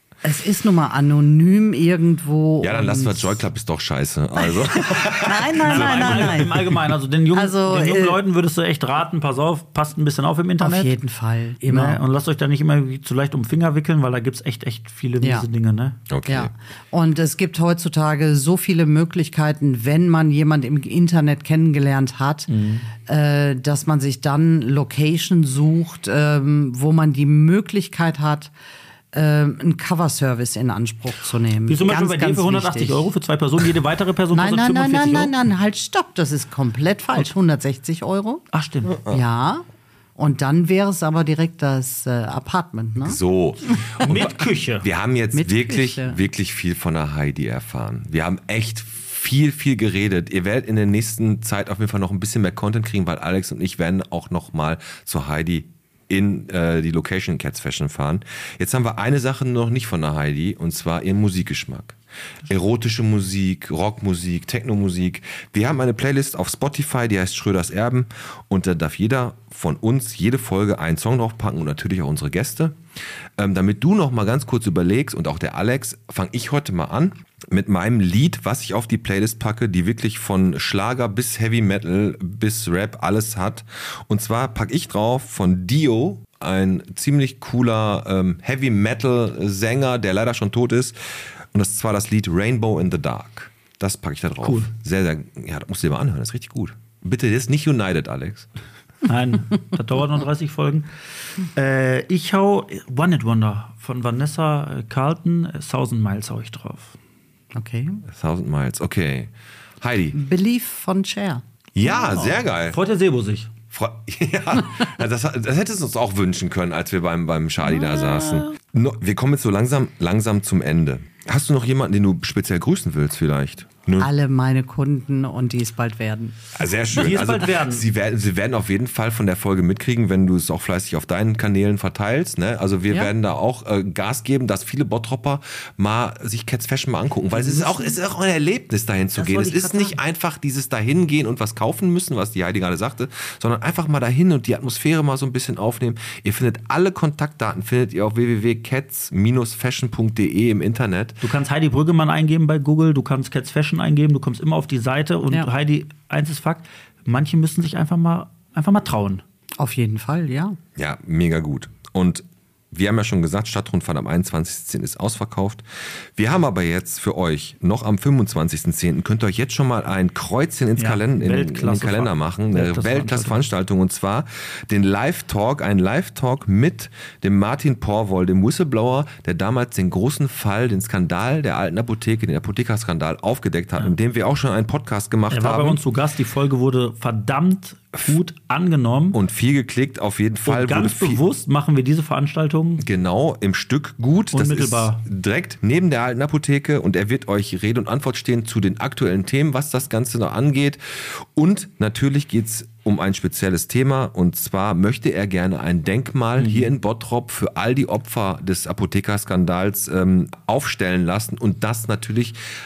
Es ist nun mal anonym irgendwo. Ja, dann und- lassen wir Joy Club ist doch scheiße. Also. Nein, nein, nein, nein, nein. Im Allgemeinen, also den jungen, Also, den jungen äh, Leuten würdest du echt raten, pass auf, passt ein bisschen auf im Auf Internet. jeden Fall. Immer. Ne? Und lasst euch da nicht immer irgendwie zu leicht um den Finger wickeln, weil da gibt es echt, echt viele miese Ja. Dinge, ne? Okay. Ja, und es gibt heutzutage so viele Möglichkeiten, wenn man jemand im Internet kennengelernt hat, Mhm. äh, dass man sich dann Location sucht, ähm, wo man die Möglichkeit hat, ähm, einen Cover-Service in Anspruch zu nehmen. Wie zum Beispiel bei dir für 180 wichtig. Euro für zwei Personen, jede weitere Person Nein, nein, kostet nein, 45 nein, nein, Euro. nein, halt, stopp, das ist komplett falsch. 160 Euro? Ach, stimmt. Ja. Und dann wäre es aber direkt das äh, Apartment, ne? So. Mit Küche. Wir haben jetzt Mit wirklich, Küche. wirklich viel von der Heidi erfahren. Wir haben echt viel, viel geredet. Ihr werdet in der nächsten Zeit auf jeden Fall noch ein bisschen mehr Content kriegen, weil Alex und ich werden auch noch mal zu Heidi in äh, die Location Cats Fashion fahren. Jetzt haben wir eine Sache noch nicht von der Heidi und zwar ihren Musikgeschmack. Erotische Musik, Rockmusik, Technomusik. Wir haben eine Playlist auf Spotify, die heißt Schröders Erben und da darf jeder von uns jede Folge einen Song draufpacken und natürlich auch unsere Gäste. Ähm, damit du noch mal ganz kurz überlegst und auch der Alex, fange ich heute mal an mit meinem Lied, was ich auf die Playlist packe, die wirklich von Schlager bis Heavy Metal bis Rap alles hat. Und zwar packe ich drauf von Dio, ein ziemlich cooler ähm, Heavy Metal Sänger, der leider schon tot ist. Und das ist zwar das Lied Rainbow in the Dark. Das packe ich da drauf. Cool. Sehr, sehr, ja, das musst du dir mal anhören, das ist richtig gut. Bitte, das ist nicht United, Alex. Nein, das dauert noch 30 Folgen. Äh, ich hau One It Wonder von Vanessa äh, Carlton, äh, 1000 Miles hau ich drauf. Okay. 1000 Miles, okay. Heidi. Belief von Cher. Ja, sehr geil. Freut der Sebo sich? Fre- Ja, also das, das hättest du uns auch wünschen können, als wir beim, beim Charlie da saßen. No, wir kommen jetzt so langsam, langsam zum Ende. Hast du noch jemanden, den du speziell grüßen willst vielleicht? Nö. Alle meine Kunden und die es bald werden. Ah, Sehr schön. Die es bald werden. Sie werden. Sie werden auf jeden Fall von der Folge mitkriegen, wenn du es auch fleißig auf deinen Kanälen verteilst. Ne? Also wir Ja. werden da auch äh, Gas geben, dass viele Bottropper mal sich Cats Fashion mal angucken. Weil es ist auch, es ist auch ein Erlebnis, dahin zu gehen. Es wollte ich ist grad nicht einfach dieses dahingehen und was kaufen müssen, was die Heidi gerade sagte, sondern einfach mal dahin und die Atmosphäre mal so ein bisschen aufnehmen. Ihr findet alle Kontaktdaten, findet ihr auf www.cats-fashion.de im Internet. Du kannst Heidi Brüggemann eingeben bei Google, du kannst Cats Fashion eingeben, du kommst immer auf die Seite und Ja. Heidi, eins ist Fakt, manche müssen sich einfach mal, einfach mal trauen. Auf jeden Fall, ja. Ja, mega gut. Und Wir haben ja schon gesagt, Stadtrundfahrt am 21.10. ist ausverkauft. Wir haben aber jetzt für euch noch am 25.10. könnt ihr euch jetzt schon mal ein Kreuzchen ins Ja, Kalend in, in den Weltklasse- Kalender machen. Eine Weltklasse- Weltklasse-Veranstaltung und zwar den Live-Talk, ein Live-Talk mit dem Martin Porwoll, dem Whistleblower, der damals den großen Fall, den Skandal der alten Apotheke, den Apothekerskandal aufgedeckt hat, in dem wir auch schon einen Podcast gemacht Er war haben. bei uns zu Gast. Die Folge wurde verdammt gut angenommen. und viel geklickt, auf jeden Fall. Und ganz wurde viel, bewusst machen wir diese Veranstaltung. Genau, im Stück gut. Unmittelbar. Das ist direkt neben der alten Apotheke und er wird euch Rede und Antwort stehen zu den aktuellen Themen, was das Ganze noch angeht. Und natürlich geht's um ein spezielles Thema und zwar möchte er gerne ein Denkmal hier in Bottrop für all die Opfer des Apothekerskandals ähm, aufstellen lassen und das natürlich